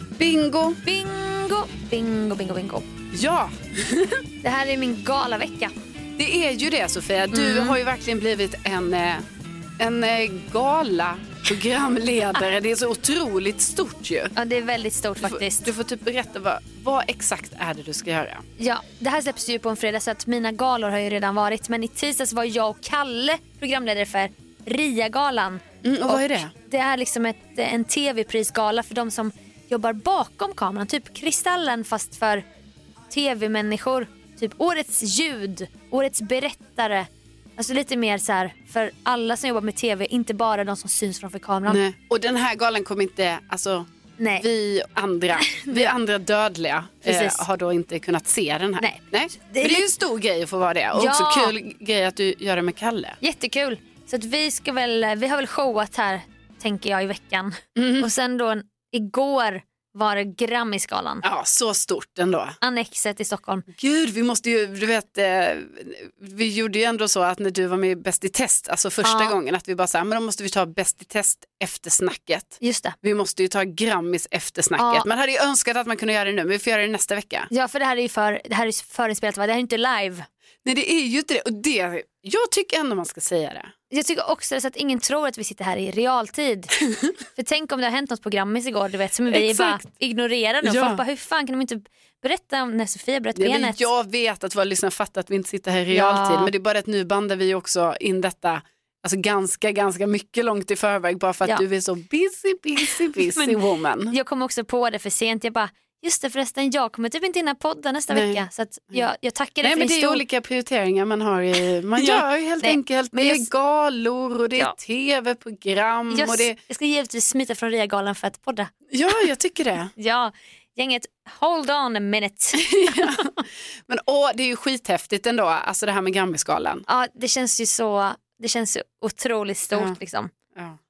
Bingo. Bingo, bingo, bingo, bingo. Ja, Det här är min galavecka. det är ju det Sofia. Du har ju verkligen blivit en, eh, en eh, gala programledare. Det är så otroligt stort ju. Ja, det är väldigt stort Du får, faktiskt. du får typ berätta vad, vad exakt är det du ska göra. Ja, det här släpps ju på en fredag så att mina galor har ju redan varit. Men i tisdags var jag och Kalle programledare för RIA-galan. Mm, och vad är det? Det är liksom ett, en tv-prisgala för de som jobbar bakom kameran. Typ Kristallen fast för tv-människor. Typ Årets ljud, Årets berättare. Alltså lite mer så här för alla som jobbar med tv, inte bara de som syns framför kameran. Nej. Och den här galan kommer inte, alltså Nej. vi andra, vi andra dödliga eh, Precis. har då inte kunnat se den här. Nej. Det är Det, är Men det är ju lite- en stor grej att få vara det och Ja. också kul grej att du gör det med Kalle. Jättekul. Så att vi, ska väl, vi har väl showat här, tänker jag, i veckan. Mhm. Och sen då igår var det Grammisgalan. Ja, så stort ändå. Annexet i Stockholm. Gud, vi måste ju, du vet, eh, vi gjorde ju ändå så att när du var med i Bäst i test, alltså första Ja. gången, att vi bara sa, men då måste vi ta Bäst i test efter snacket. Just det. Vi måste ju ta Grammis efter snacket. Ja. Man hade ju önskat att man kunde göra det nu, men vi får göra det nästa vecka. Ja, för det här är ju för, det här är förinspelat, va? det här är inte live. Nej, det är ju inte det. Och det, jag tycker ändå man ska säga det. Jag tycker också så att ingen tror att vi sitter här i realtid. för tänk om det har hänt något på Grammis igår, du vet, som vi bara Exakt. ignorerar nu. Ja. Folk bara, hur fan kan de inte berätta om när Sofia bröt Nej, men benet? jag vet att våra lyssnare fattar att vi inte sitter här i realtid, Ja. men det är bara att nu bandar vi också in detta Alltså ganska, ganska mycket långt i förväg bara för att Ja. du är så busy, busy, busy Men- woman. Jag kom också på det för sent. Jag bara, just det förresten, jag kommer typ inte hinna podda nästa Nej. vecka. Så att jag, jag tackar dig Nej för men din det är stor- olika prioriteringar man har i, man Ja. gör ju helt Nej, enkelt, men det jag är s- galor och det är Ja. tv-program Jag, Mm, och det, jag ska givetvis smita från RIA-galan för att podda. ja jag tycker det. Ja, gänget, hold on a minute. Men åh, det är ju skithäftigt ändå, alltså det här med Grammisgalan. ja, det känns ju så, det känns ju otroligt stort Ja. liksom. Ja.